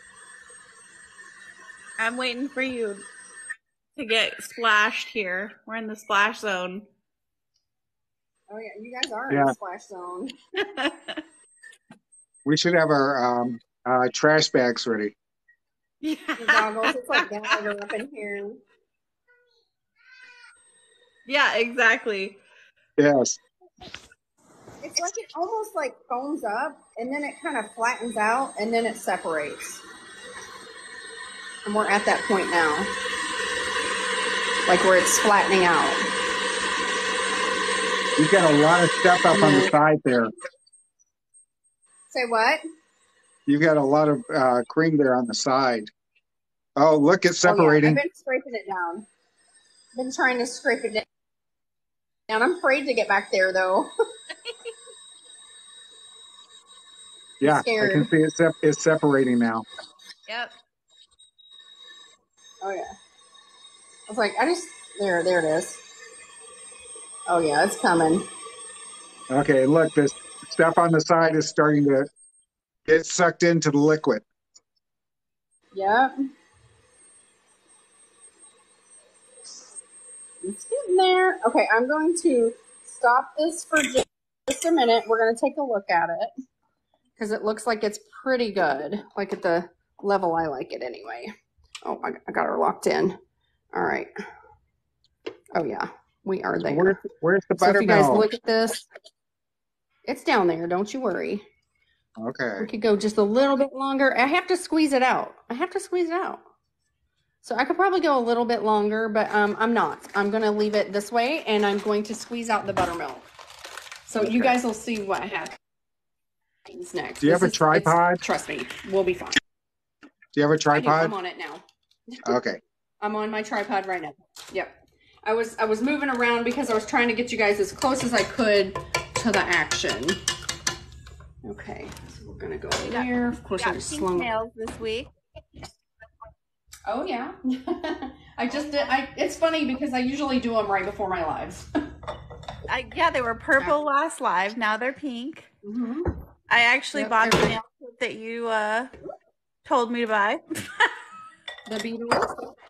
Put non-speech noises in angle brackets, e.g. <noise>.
I'm waiting for you to get splashed here. We're in the splash zone. Oh yeah, you guys are in the splash zone. <laughs> We should have our um, uh, trash bags ready. The goggles. It's like <laughs> Gallagher up in here. yeah, exactly. Yes. It's like it almost like foams up and then it kind of flattens out and then it separates. And we're at that point now. Like where it's flattening out. You've got a lot of stuff up on the mm-hmm. side there. Say what? You've got a lot of uh, cream there on the side. Oh, look, it's Oh, yeah. separating. I've been scraping it down. Been trying to scrape it down. I'm afraid to get back there though. <laughs> yeah, I can see it sep- it's separating now. Yep. Oh yeah. I was like, I just there, there it is. Oh yeah, it's coming. Okay, look, this stuff on the side is starting to get sucked into the liquid. Yep. It's getting there. Okay, I'm going to stop this for just a minute. We're going to take a look at it because it looks like it's pretty good, like at the level I like it anyway. Oh, I, I got her locked in. All right. Oh yeah, we are there. Where's, where's the So if you guys buttermilk? look at this, it's down there. Don't you worry. Okay. We could go just a little bit longer. I have to squeeze it out. I have to squeeze it out. So I could probably go a little bit longer, but um, I'm not. I'm going to leave it this way, and I'm going to squeeze out the buttermilk. So you guys will see what happens next. Do you have a is- tripod? Trust me, we'll be fine. Do you have a tripod? I'm on it now. <laughs> Okay. I'm on my tripod right now. Yep. I was I was moving around because I was trying to get you guys as close as I could to the action. Okay, so we're gonna go in got- there. Of course, I'm Got pink nails this week. Oh yeah, <laughs> I just did. I. It's funny because I usually do them right before my lives. I, yeah, they were purple last live. Now they're pink. hmm I actually Yep, bought the nail kit that you uh, told me to buy. <laughs> The beetles. Yep.